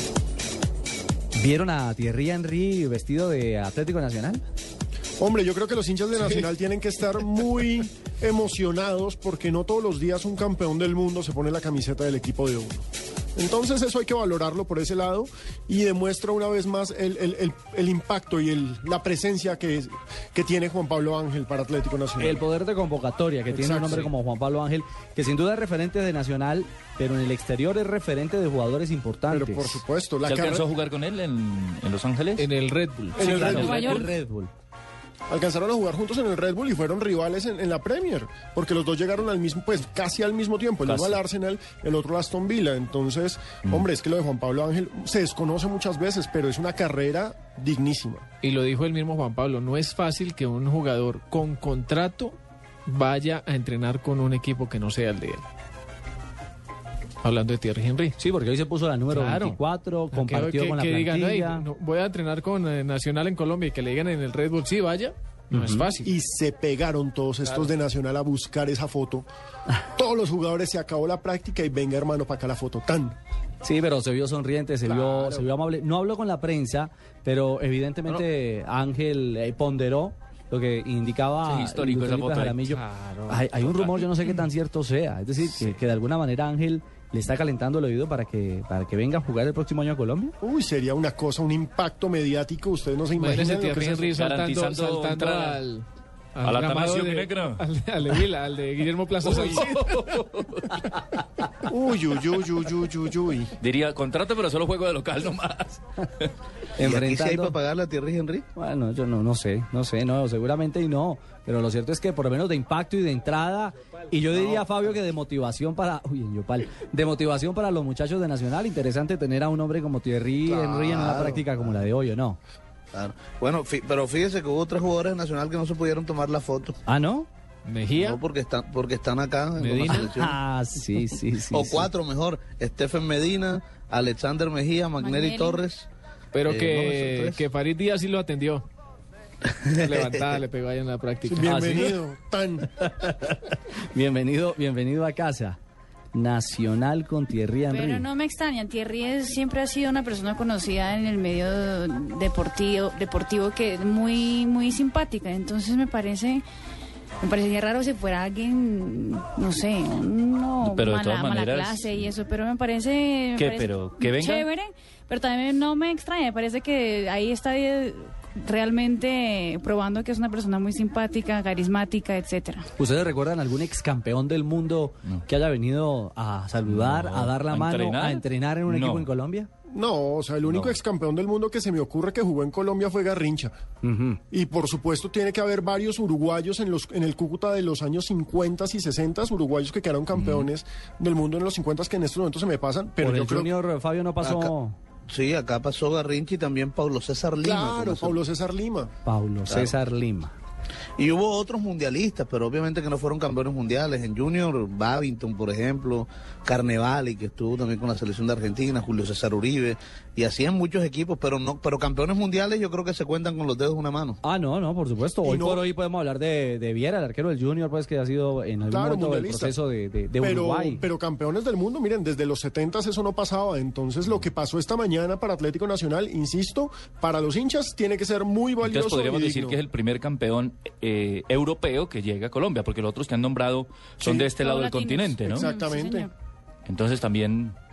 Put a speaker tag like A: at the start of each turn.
A: ¿Vieron a Thierry Henry vestido de Atlético Nacional?
B: Hombre, yo creo que los hinchas de Nacional tienen que estar muy emocionados porque no todos los días un campeón del mundo se pone la camiseta del equipo de uno. Entonces eso hay que valorarlo por ese lado y demuestra una vez más el, el- el- el impacto y el- la presencia que, es- que tiene Juan Pablo Ángel para Atlético Nacional.
A: El poder de convocatoria que tiene un
B: Exacto,
A: hombre
B: sí.
A: como Juan Pablo Ángel, que sin duda es referente de Nacional, pero en el exterior es referente de jugadores importantes.
B: Pero por supuesto, la
C: ¿Se
B: cara-
C: alcanzó a jugar con él en, en Los Ángeles?
D: En el Red Bull.
B: en el Red Bull.
A: Nueva
C: Red
A: York.
C: Bull.
A: Red Bull.
B: alcanzaron a jugar juntos en el Red Bull y fueron rivales en, en la Premier, porque los dos llegaron al mismo, pues casi al mismo tiempo, el uno
C: Casi.
B: al Arsenal, el otro al Aston Villa. Entonces, hombre, es que lo de Juan Pablo Ángel se desconoce muchas veces, pero es una carrera dignísima.
D: Y lo dijo el mismo Juan Pablo, no es fácil que un jugador con contrato vaya a entrenar con un equipo que no sea el de él. Hablando de Thierry Henry.
A: Sí, porque hoy se puso la número
D: Claro.
A: 24,
D: Que-
A: compartió
D: que-
A: con la
D: que digan,
A: plantilla.
D: "Ey, no, voy a entrenar con eh, Nacional en Colombia y que le digan en el Red Bull, sí, vaya, no es fácil.
B: Y se pegaron todos estos de Nacional a buscar esa foto. Todos los jugadores se acabó la práctica y venga hermano para acá la foto. Tan.
A: Sí, pero se vio sonriente, se, vio, se vio amable. No habló con la prensa, pero evidentemente Ángel eh, ponderó lo que indicaba
C: Sí, histórico
A: Luis
C: esa
A: Felipe
C: foto ahí.
A: Jaramillo.
D: Claro.
A: hay, hay un rumor, yo no sé qué tan cierto sea. Es decir, que, que de alguna manera Ángel le está calentando el oído para que, para que venga a jugar el próximo año a Colombia.
B: Uy, sería una cosa, un impacto mediático. Ustedes no se
D: Imagínense
B: imaginan. lo que es
D: Thierry
B: eso.
D: Henry saltando,
C: garantizando
D: saltando
C: entrada
D: al...
C: a
D: al
C: la
D: gramado
C: Atanasio
D: de-
C: Minegra.
D: Al, al de Vila, al de Guillermo Plaza. Salcedo.
B: Uy, uy, uy, uy, uy, uy, uy.
C: Diría, contrata, pero solo juego de local nomás.
A: Enfrentando...
E: pagar la Thierry Henry?
A: Bueno, yo no, no sé, no sé, no, seguramente y no. Pero lo cierto es que por lo menos de impacto y de entrada, y yo diría, Fabio, que de motivación para, uy, en Yopal, de motivación para los muchachos de Nacional, interesante tener a un hombre como Thierry Henry en una práctica como la de hoy, ¿o no?
E: Claro. Bueno, fí- pero fíjese que hubo tres jugadores de nacional que no se pudieron tomar la foto.
A: ¿Ah, no?
D: Mejía.
E: No porque están, porque están acá en
D: Medina.
E: la selección.
A: Ah, sí, sí, sí.
E: o
A: sí.
E: cuatro mejor. Stephen Medina, Alexander Mejía, Magnelli
F: Magnelli.
E: Torres.
D: Pero
E: Eh, no,
D: que,
E: esos tres.
D: que Farid Díaz sí lo atendió. Levantada, le pegó ahí en la práctica.
B: Bienvenido, Tan.
A: Bienvenido, bienvenido a casa. Nacional con Thierry Henry.
F: Pero no me extraña, Thierry es- siempre ha sido una persona conocida en el medio deportivo, deportivo que es muy, muy simpática. Entonces me parece, me parecería raro si fuera alguien, no sé, no,
C: Pero de
F: mala,
C: todas
F: mala
C: maneras-
F: clase y eso, pero me parece, me
C: ¿Qué,
F: parece
C: pero que venga?
F: chévere, pero también no me extraña, me parece que ahí está eh, realmente probando que es una persona muy simpática, carismática, etcétera.
A: ¿Ustedes recuerdan algún ex campeón del mundo que haya venido a saludar,
C: No.
A: a dar la
C: ¿A
A: mano,
C: entrenar?
A: a entrenar en un
C: No.
A: equipo en Colombia?
B: No, o sea, el único excampeón del mundo que se me ocurre que jugó en Colombia fue Garrincha. Y por supuesto tiene que haber varios uruguayos en los en el Cúcuta de los años 50 y 60, uruguayos que quedaron campeones del mundo en los 50 que en estos momentos se me pasan, pero
A: Por
B: yo
A: el
B: creo
A: Junior Fabio no pasó
E: Sí, acá pasó Garrincha y también Pablo César Lima.
B: Claro,
E: como se-
B: Pablo César Lima.
A: Paulo César Lima.
E: Y hubo otros mundialistas, pero obviamente que no fueron campeones mundiales. En Junior, Babington, por ejemplo, Carnevali, que estuvo también con la selección de Argentina, Julio César Uribe, y así en muchos equipos, pero no, pero campeones mundiales yo creo que se cuentan con los dedos de una mano.
A: Ah, no, no, por supuesto.
B: Y
A: Hoy
B: no-
A: por hoy podemos hablar de, de Viera, el arquero del Junior, pues que ha sido en algún
B: Claro,
A: momento del
B: mundialista.
A: proceso de, de- de
B: pero,
A: Uruguay.
B: pero campeones del mundo, miren, desde los 70 eso no pasaba. Entonces, lo que pasó esta mañana para Atlético Nacional, insisto, para los hinchas tiene que ser muy valioso.
C: Entonces podríamos
B: y
C: decir
B: digno.
C: que es el primer campeón eh, europeo que llega a Colombia, porque los otros que han nombrado son
B: Sí.
C: de este lado del
F: Paulatinos.
C: continente, ¿no?
B: Exacto.
F: Sí,
B: Exactamente.
F: señor.
C: Entonces también